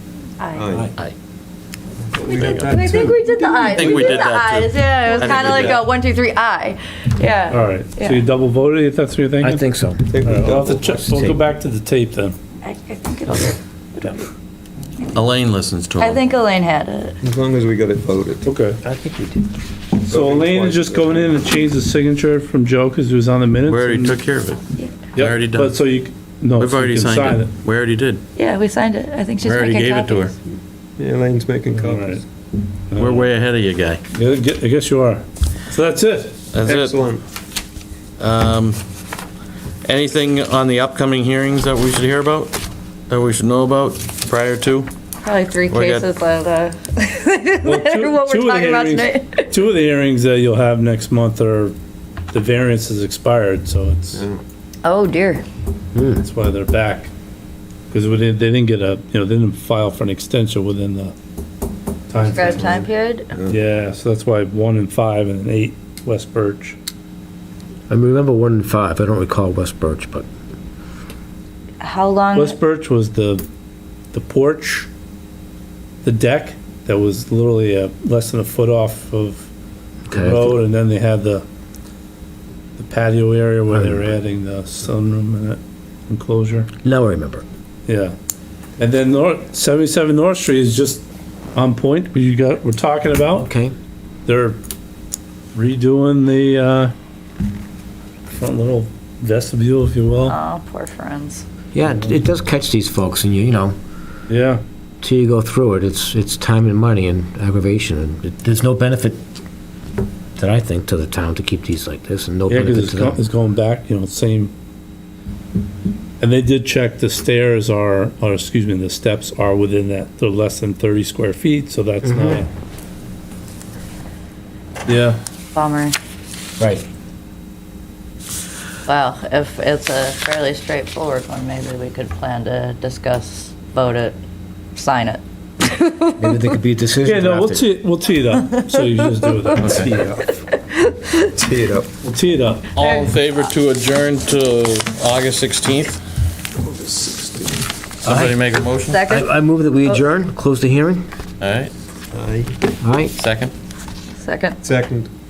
Aye. Aye. Oh, We got And I that think too. we did the eyes. I think we did that, too. the eyes. Yeah, it was I think kind of we like did a that. one, two, three, I. Yeah. All right, so you Yeah. double voted, if that's what you're thinking? I think so. I think All we right, We'll have to doubled. check, we'll go back to the tape then. I I think it- Elaine listens to I him. think Elaine had it. As long as we got it voted. Okay. I think you did. So Elaine is just going in and changed the signature from Joe because it was on the minutes. We already and- took care of it. Yep, already done. But so you, c- no, We've Oh, so you already can sign signed it. it. We already did. Yeah, we signed it. I think she's We already making gave it to her. copies. Yeah, Elaine's making All copies. right. Uh, We're way ahead of you, guy. Yeah, I gue- I guess you are. So that's it. That's it. Excellent. Um, Anything on the upcoming hearings that we should hear about? That we should know about prior to? Probably three We're good. cases of uh, Well, two- what two we're of the talking about hearings- tonight. Two of the hearings that you'll have next month are, the variance has expired, so it's, Oh, dear. that's why they're back. Because they didn't get a, you know, they didn't file for an extension within the time. Grab time period. Yeah, so that's why one and five and eight, West Birch. I remember one and five. I don't recall West Birch, but How long? West Birch was the, the porch, the deck that was literally uh less than a foot off of the Okay. road, and then they had the, the patio area where they were adding the sunroom and that enclosure. now I remember. Yeah. And then North, seventy-seven North Street is just on point, what you got, we're talking about. Okay. They're redoing the, uh, front little vestibule, if you will. Oh, poor friends. Yeah, it, it does catch these folks, and you you know, Yeah. till you go through it, it's it's time and money and aggravation, and it, there's no benefit that I think to the town to keep these like this, and no Yeah, because benefit it's, to go- them. it's going back, you know, same. And they did check the stairs are, or excuse me, the steps are within that, they're less than thirty square feet, so that's not. Mm-hmm. Yeah, Bummer. Right. Well, if it's a fairly straightforward one, maybe we could plan to discuss, vote it, sign it. Maybe there could be a decision. yeah, no, we'll drafted. tee, we'll tee it up, so you just do that, Tee it up. Tee it up. we'll tee it up. All in favor to adjourn to August 16th? Somebody make a motion? All Second? I, I move that Uh, we adjourn, close the hearing. right, Aye. All right. second. Second. Second.